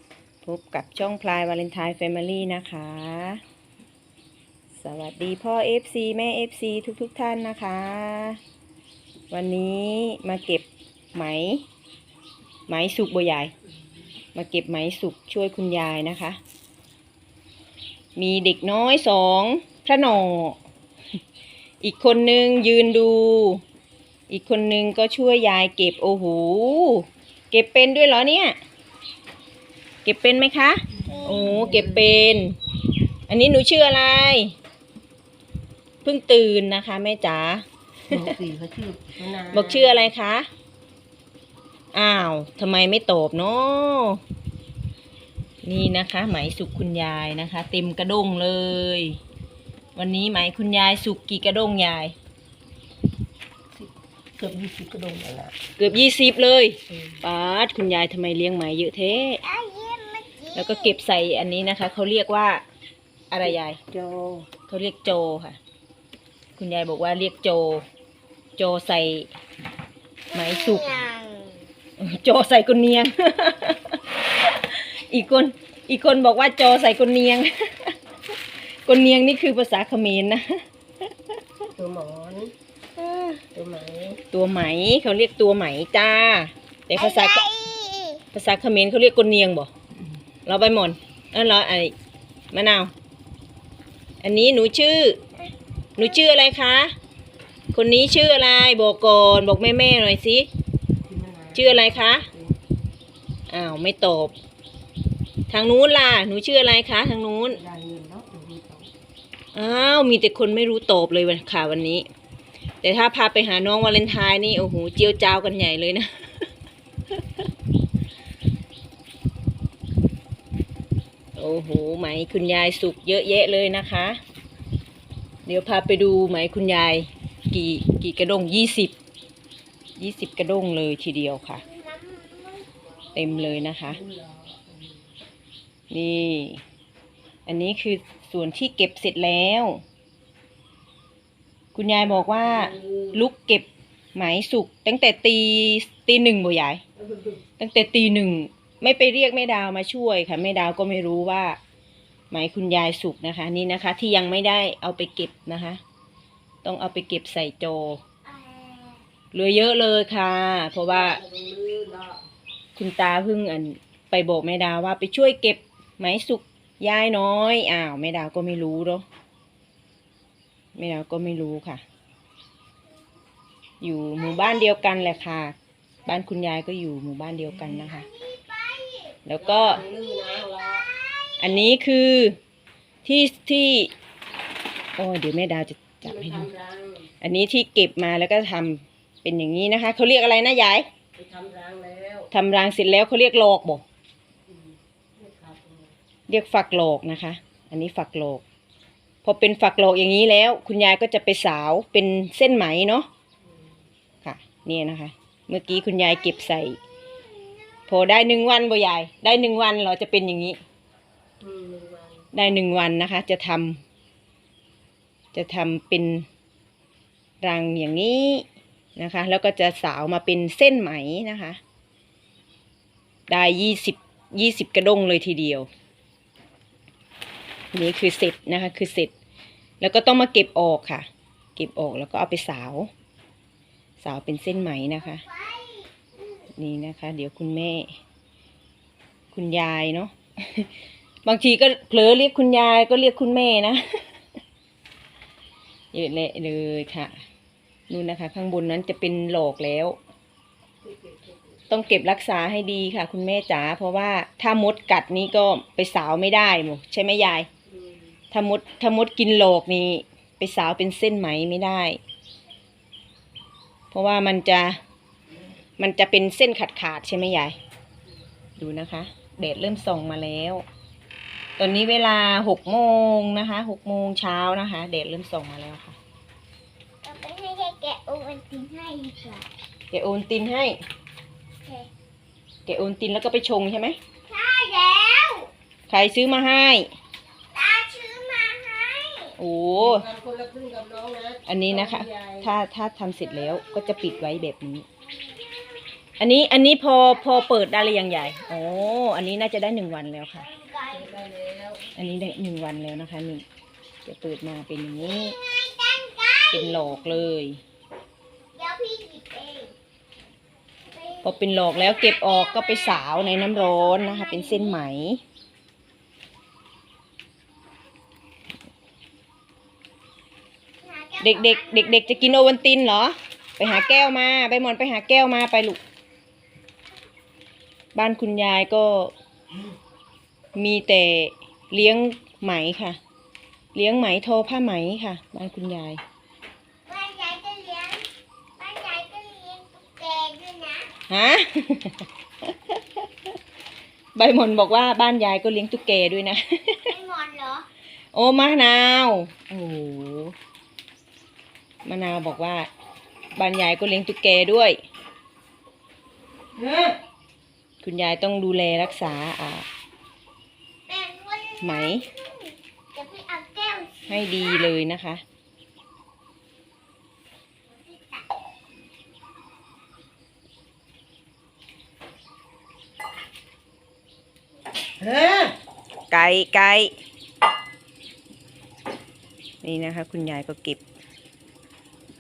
พบกับช่องพลายวาเลนไทน์แฟมิลี่นะคะ สวัสดีพ่อ FC แม่ FC ทุกๆทท่านนะคะ วันนี้มาเก็บไหม ไหมสุกบัวใหญ่มาเก็บไหมสุกช่วยคุณยายนะคะ มีเด็กน้อยสองพระหนออีกคนนึงยืนดู อีกคนนึงก็ช่วยยายเก็บโอ้โห เก็บเป็นด้วยเหรอเนี่ย เก็บเป็นไหมคะ โอ้เก็บเป็น อันนี้หนูชื่ออะไร เพิ่งตื่นนะคะแม่จ๋า บอกสิเขาชื่อมะนาวบอกชื่ออะไรคะ อ้าวทำไมไม่ตอบเนาะนี่นะคะ ไหมสุกคุณยายนะคะ เต็มกระด้งเลย วันนี้ไหมคุณยายสุกกี่กระด้งยายเกือบยี่สิบกระดงแล้วล่ะเกือบยี่สิบเลยป้าดคุณยายทำไมเลี้ยงไหมเยอะเท้แล้วก็เก็บใส่อันนี้นะคะ เขาเรียกว่าอะไรยาย โจเขาเรียกโจค่ะ คุณยายบอกว่าเรียกโจ โจใส่ไหมสุก โจใส่กุนเนียง อีกคน อีกคนบอกว่าโจใส่กุนเนียง กุนเนียงนี่คือภาษาเขมรนะตัวหมอน ตัวไหมตัวไหมเขาเรียกตัวไหมจ้า แต่ภาษาภาษาเขมรเขาเรียกกุนเนียงบ่เราไปหมอนเออเราไอ้มะนาว อันนี้หนูชื่อ หนูชื่ออะไรคะ คนนี้ชื่ออะไรบอกก่อนบอกแม่แม่ๆหน่อยสิที่มะนาวชื่ออะไรคะอ้าวไม่ตอบทางนู้นล่ะหนูชื่ออะไรคะ ทางนู้นได้เงินเนาะหนูมีสองอ้าวมีแต่คนไม่รู้ตอบเลยวันค่ะวันนี้ แต่ถ้าพาไปหาน้องวาเลนไทน์นี่โอ้โหเจียวจ้าวกันใหญ่เลยนะ โอ้โหไหมคุณยายสุกเยอะแยะเลยนะคะ เดี๋ยวพาไปดูไหมคุณยายกี่กี่กระดงยี่สิบยี่สิบกระดงเลยทีเดียวค่ะ เต็มเลยนะคะ นี่ อันนี้คือส่วนที่เก็บเสร็จแล้ว คุณยายบอกว่าลุกเก็บไหมสุกตั้งแต่ตีตีหนึ่งบ่ยาย ตั้งแต่ตีหนึ่งไม่ไปเรียกแม่ดาวมาช่วยค่ะแม่ดาวก็ไม่รู้ว่าไหมคุณยายสุกนะคะ นี่นะคะ ที่ยังไม่ได้เอาไปเก็บนะคะ ต้องเอาไปเก็บใส่โจเหลือเยอะเลยค่ะ เพราะว่าคุณตาเพิ่งอันไปบอกแม่ดาวว่าไปช่วยเก็บไหมสุกยายน้อยอ้าวแม่ดาวก็ไม่รู้เนาะ แม่ดาก็ไม่รู้ค่ะ อยู่หมู่บ้านเดียวกันแหละค่ะ บ้านคุณยายก็อยู่หมู่บ้านเดียวกันนะคะ แล้วก็ อันนี้คือที่ที่โอ้เดี๋ยวแม่ดาวจะจับให้ดูอันนี้ที่เก็บมาแล้วก็ทำเป็นอย่างนี้นะคะเขาเรียกอะไรนะยายทำรังแล้วทำรางเสร็จแล้วเขาเรียกโลอกบอกเลยเรียกฝักโลกนะคะ อันนี้ฝักโลก พอเป็นฝักโลอกอย่างนี้แล้ว คุณยายก็จะไปสาวเป็นเส้นไหมเนาะค่ะเนี่ยนะคะ เมื่อกี้คุณยายเก็บใส่ พอได้หนึ่งวันบ่ยาย ได้หนึ่งวันเราจะเป็นอย่างนี้ ได้หนึ่งวันนะคะ จะทำจะทำเป็นรังอย่างนี้นะคะ แล้วก็จะสาวมาเป็นเส้นไหมนะคะ ได้ยี่สิบยี่สิบกระด้งเลยทีเดียว นี่คือเสร็จนะคะ คือเสร็จ แล้วก็ต้องมาเก็บออกค่ะ เก็บออกแล้วก็เอาไปสาว สาวเป็นเส้นไหมนะคะ นี่นะคะ เดี๋ยวคุณแม่ คุณยายเนาะบางทีก็เผลอเรียกคุณยายก็เรียกคุณแม่นะเยอะแยะเลยค่ะนู่นนะคะ ข้างบนนั้นจะเป็นหลอกแล้ว ต้องเก็บรักษาให้ดีค่ะ คุณแม่จ๋าเพราะว่าถ้ามดกัดนี้ก็ไปสาวไม่ได้หมใช่ไหมยาย ถ้ามดถ้ามดกินหลอกนี่ไปสาวเป็นเส้นไหมไม่ได้ เพราะว่ามันจะมันจะเป็นเส้นขาดขาดๆใช่ไหมยาย ดูนะคะแดดเริ่มส่องมาแล้ว ตอนนี้เวลาหกโมงนะคะหกโมงเช้านะคะแดดเริ่มส่องมาแล้วค่ะเราไปให้ยายแกะโอวันตินให้ดีกว่าแกโอนตินให้โอเคแกโอนตินแล้วก็ไปชงใช่ไหมใช่แล้ว ใครซื้อมาให้ตาชื่อมาให้ โอ้ทำคนละครึ่งกับน้องนะอันนี้นะคะยายถ้าถ้าทำเสร็จแล้วก็จะปิดไว้แบบนี้ออันนี้อันนี้พอพอเปิดได้หรือยังใหญ่โอ้อันนี้น่าจะได้หนึ่งวันแล้วค่ะไก่ได้แล้วอันนี้ได้หนึ่งวันแล้วนะคะนี่จะเปิดมาเป็นอย่างนี้ตั้งไก่เป็นหลอกเลยเดี๋ยวพี่หยิบเองพอเป็นหลอกแล้วเก็บออกก็ไปสาวในน้ำร้อนนะคะ เป็นเส้นไหม เด็กเด็กเด็กเด็กๆจะกินโอวันตินเหรอ ไปหาแก้วมาใบหมอนไปหาแก้วมาไปลูก บ้านคุณยายก็ มีแต่เลี้ยงไหมค่ะ เลี้ยงไหมทอผ้าไหมค่ะ บ้านคุณยายบ้านยายก็เลี้ยงบ้านยายก็เลี้ยงตุ๊กแกด้วยนะฮะใบหมอนบอกว่าบ้านยายก็เลี้ยงตุ๊กแกด้วยนะไม่หมอนเหรอ โอ้มะนาว โอ้โห มะนาวบอกว่าบ้านยายก็เลี้ยงตุ๊กแกด้วย คุณยายต้องดูแลรักษาอ่าแม่นวดไหมจะพี่เอาแก้วให้ดีเลยนะคะเฮ้ยไก่ไก่นี่นะคะ คุณยายก็เก็บ